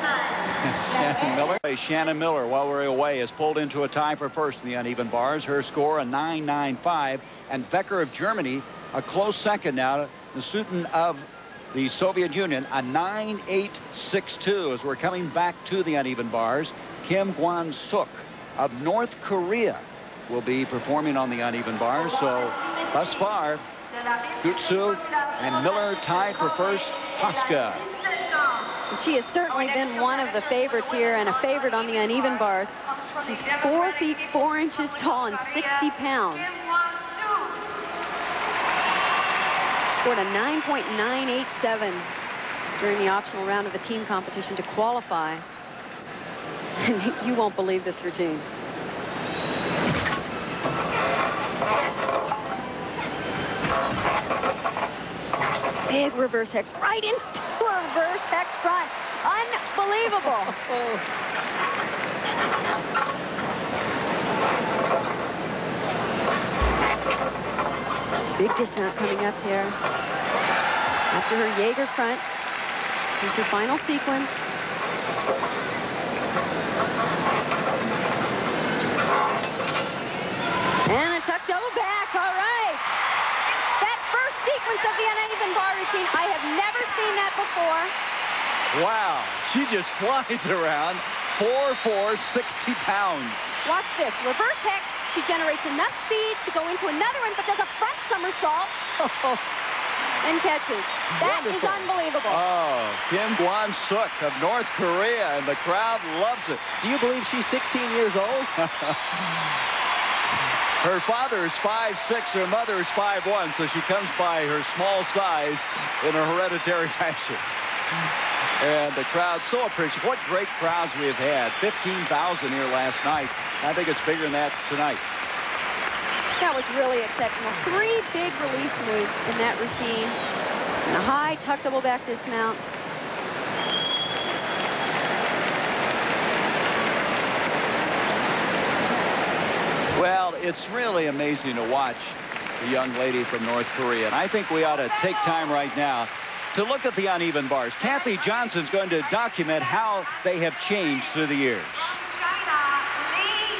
Shannon Miller. Shannon Miller, while we're away, has pulled into a tie for first in the uneven bars. Her score, a 9.95. And Vecker of Germany, a close second now. The Sutin of the Soviet Union, a 9.862 as we're coming back to the uneven bars. Kim Gwon-suk of North Korea will be performing on the uneven bars. So thus far, Gutsu and Miller tied for first. Paschke. She has certainly been one of the favorites here and a favorite on the uneven bars. She's four feet four inches tall and 60 pounds. Scored a 9.987 during the optional round of the team competition to qualify. And you won't believe this routine. Big reverse hecht right into a reverse hecht front. Unbelievable. Big dismount coming up here. After her Jaeger front. Here's her final sequence. And a tuck double back. All right. That first sequence of the uneven bar routine, I have never seen that before. Wow. She just flies around. 4'4", 60 pounds. Watch this. Reverse hecht. She generates enough speed to go into another one, but does a front somersault and catches. That is Wonderful. unbelievable. Oh, Kim Gwon-suk of North Korea, and the crowd loves it. Do you believe she's 16 years old? Her father is 5'6", her mother is 5'1", so she comes by her small size in a hereditary fashion. And the crowd so appreciative. What great crowds we have had. 15,000 here last night. I think it's bigger than that tonight. That was really exceptional. Three big release moves in that routine. And a high tuck double back dismount. Well, it's really amazing to watch the young lady from North Korea. And I think we ought to take time right now to look at the uneven bars. Kathy Johnson's going to document how they have changed through the years.